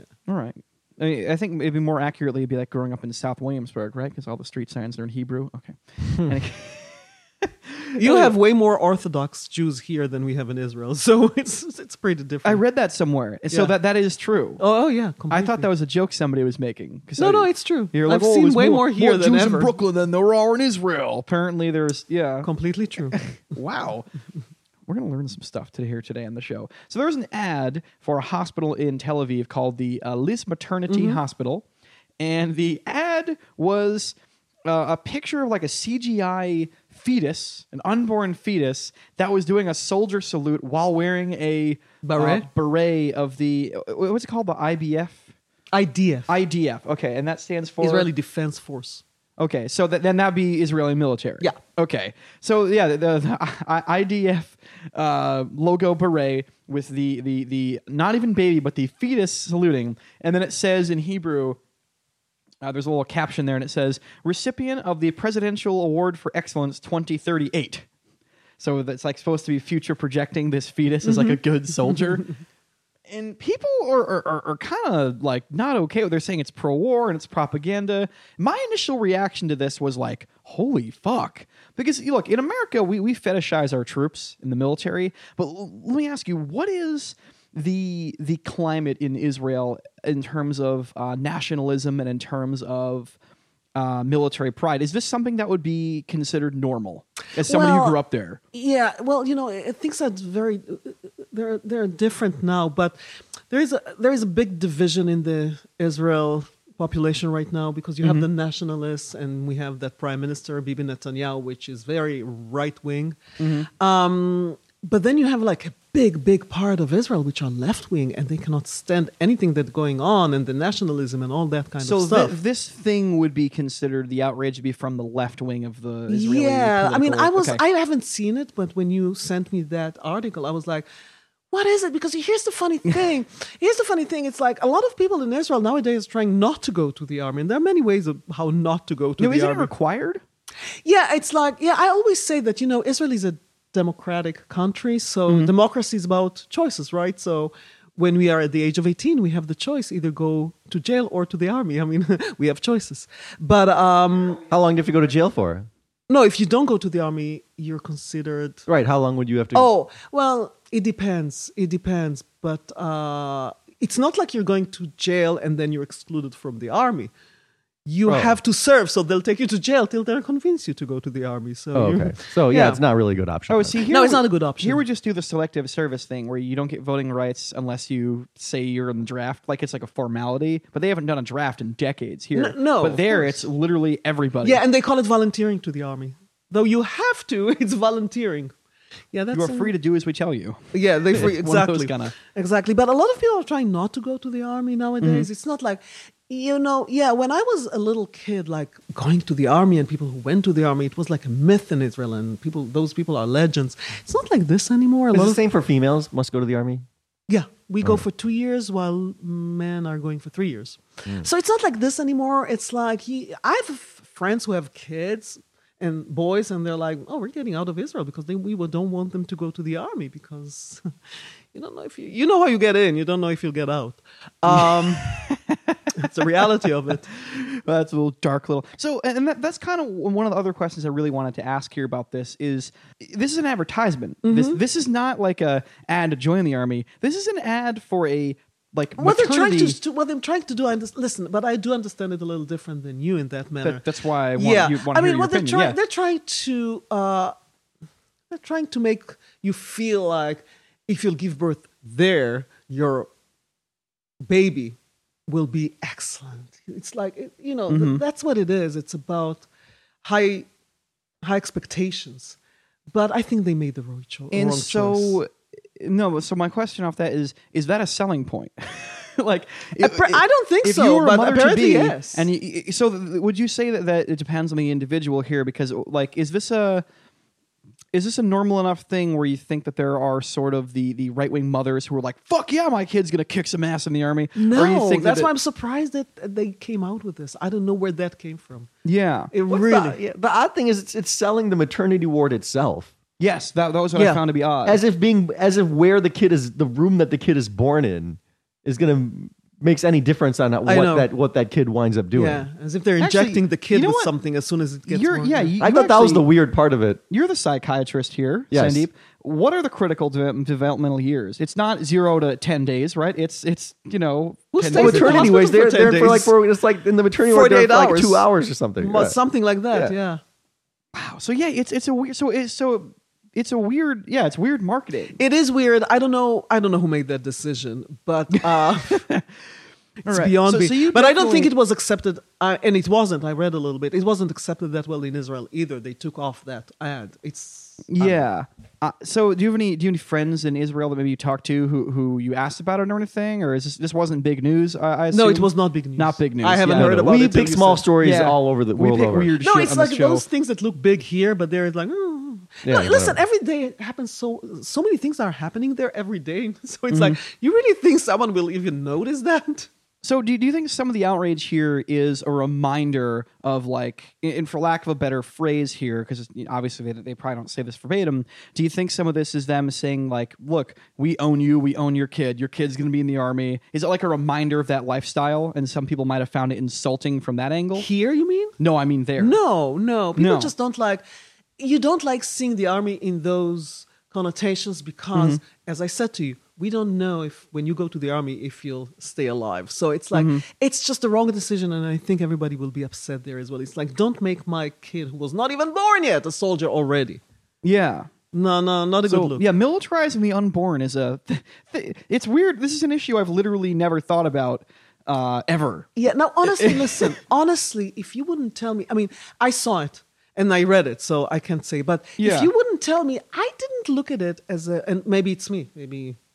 All right. I, mean, I think maybe more accurately it'd be like growing up in South Williamsburg, right? Because all the street signs are in Hebrew. Okay. Hmm. And- You have way more Orthodox Jews here than we have in Israel, so it's it's pretty I different. read that somewhere, and so Yeah. that that is true. oh, oh, yeah, I completely. thought that was a joke somebody was making. 'cause No, I- no, it's true. you're I've like, "Oh, seen there's way more, more here than Jews ever." in Brooklyn than there are in Israel. Apparently, there's yeah. completely true. Wow. We're going to learn some stuff today here today on the show. So there was an ad for a hospital in Tel Aviv called the uh, Liz Maternity Mm-hmm. Hospital, and the ad was uh, a picture of like a CGI fetus, an unborn fetus that was doing a soldier salute while wearing a Beret? uh, beret of the uh, what's it called the IBF IDF, IDF. Okay, and that stands for Israeli Defense Force. Okay, so that then that'd be Israeli military. Yeah. Okay, so yeah, the, the, the I- IDF uh, logo beret with the the the not even baby but the fetus saluting, and then it says in Hebrew. Uh, there's a little caption there, and it says recipient of the Presidential Award for Excellence 2038. So that's like supposed to be future projecting this fetus as like a good soldier. and people are, are, are, are kind of like not okay with they're saying it's pro-war and it's propaganda my initial reaction to this was like holy fuck because you look in america we, we fetishize our troops in the military but l- let me ask you what is the the climate in israel in terms of uh, nationalism and in terms of uh, military pride is this something that would be considered normal as somebody who Well, grew up there Yeah, well, you know, I- I things are very uh, they're they're different now, but there is a there is a big division in the Israel population right now because you have the nationalists and we have that prime minister Bibi Netanyahu, which is very right wing. Um, but then you have like a big, big part of Israel which are left wing and they cannot stand anything that's going on and the nationalism and all that kind so of thi- stuff. this thing would be considered the outrage to be from the left wing of the Israeli. yeah i mean i political- was okay. i haven't seen it but when you sent me that article i was like what is it because here's the funny thing here's the funny thing it's like a lot of people in israel nowadays are trying not to go to the army and there are many ways of how not to go to No, the isn't it army required? yeah it's like yeah i always say that you know Mm-hmm. israel is a democratic country so democracy is about choices right so when we are at the age of 18, we have the choice either go to jail or to the army. I mean, we have choices. But um, How long do you have to go to jail for? no, if you don't go to the army, you're considered Right. How long would you have to? Oh, well, it depends. It depends. But uh, it's not like you're going to jail and then you're excluded from the army. You Oh. have to serve, so they'll take you to jail till they're convinced you to go to the army. So, Oh, you- okay. So yeah, it's not really a good option. Oh, see, here No, it's we- not a good option. Here we just do the selective service thing where you don't get voting rights unless you say you're in the draft. Like it's like a formality, but they haven't done a draft in decades here. N- no, but of there it's course. literally everybody. yeah, and they call it volunteering to the army. Though you have to, it's volunteering. Yeah, that's you are a- free to do as we tell you. Yeah, they free One of those exactly. kinda- Exactly. But a lot of people are trying not to go to the army nowadays. Mm-hmm. It's not like you know, yeah, when I was a little kid, like going to the army and people who went to the army, it was like a myth in Israel and people those people are legends. It's not like this anymore. A Is lot the of, same for females? Must go to the army. yeah. We go for two years while men are going for three years. So it's not like this anymore. It's like he, I have f- friends who have kids and boys, and they're like, oh, we're getting out of Israel because they, we would- don't want them to go to the army because you don't know if you, you know how you get in, you don't know if you'll get out. Um, it's the reality of it. Well, that's a little dark little so and that, that's kind of one of the other questions i really wanted to ask here about this is this is an advertisement this Mm-hmm. this is not like a ad to join the army this is an ad for a like What they're trying maternity- to, to- what they're trying to do, I under, listen, but I do understand it a little different than you in that manner. that, that's why i want, you want to I mean, hear what your they're opinion. trying yeah. they're trying to uh, they're trying to make you feel like if you'll give birth there, your baby will be excellent. It's like it- you know, th- Mm-hmm. that's what it is. It's about high high expectations. But I think they made the right cho- and wrong choice. so no so my question off that is is that a selling point like if- Appar- Uh, I don't think if so, you were a but mother to apparently be yes. and you- you, so th- would you say that, that it depends on the individual here because like is this a is this a normal enough thing where you think that there are sort of the, the right wing mothers who are like, "Fuck yeah, my kid's gonna kick some ass in the army"? No, or you think that's that why it- I'm surprised that they came out with this. I don't know where that came from. yeah. It What's really. The, yeah, the odd thing is it's, it's selling the maternity ward itself. yes, that, that was what I Yeah. found to be odd. as if being as if where the kid is the room that the kid is born in is going to makes any difference on what know. that what that kid winds up doing. Yeah, as if they're Actually, injecting the kid you know with what? something as soon as it gets. you're, warm. yeah, you, I you thought that was the actually- weird part of it. you're the psychiatrist here, Yes. Sandeep. What are the critical de- developmental years? It's not zero to ten days, right? It's it's you know Who 10 days stays at the maternity hospital ways they're for 10 they're for like days. four, it's like in the maternity ward they're 48 for like hours. two hours or something. Well, Yeah. something like that. Yeah. Yeah. Wow. So yeah, it's it's a weird. So it's so it's a weird. Yeah, it's weird marketing. it is weird. I don't know. I don't know who made that decision, but uh, it's Alright. beyond So- me. so you but I don't think definitely- it was accepted, uh, and it wasn't. I read a little bit. It wasn't accepted that well in Israel either. They took off that ad. It's Yeah. Uh, so do you have any do you have any friends in Israel that maybe you talked to who who you asked about it or anything, or is this this wasn't big news? I, I no, assume? it was not big news. Not big news. I haven't Yeah, heard no, about it. we till pick you small said- stories Yeah. all over the we world pick over. Weird No, shit it's on like this show. those things that look big here, but they're like, "Mm." Yeah, no, listen, whatever. every day it happens so so many things are happening there every day. So Mm-hmm. it's like, you really think someone will even notice that? So do, do you think some of the outrage here is a reminder of like, and for lack of a better phrase here, because obviously they, they probably don't say this verbatim. Do you think some of this is them saying like, look, we own you, we own your kid, your kid's going to be in the army. Is it like a reminder of that lifestyle? And some people might have found it insulting from that angle. Here, you mean? No, I mean there. No, no. People No. just don't like you don't like seeing the army in those connotations because Mm-hmm. as I said to you, we don't know if when you go to the army if you'll stay alive. So it's like Mm-hmm. it's just the wrong decision and I think everybody will be upset there as well. It's like don't make my kid who was not even born yet a soldier already. Yeah. No, no, not a So, good look. yeah, militarizing the unborn is a. it's weird. This is an issue I've literally never thought about uh, ever. Yeah. Now, honestly, listen. Honestly, if you wouldn't tell me, I mean, I saw it and I read it, so I can't say. But Yeah. if you wouldn't tell me, I didn't look at it as a. And maybe it's me. Maybe,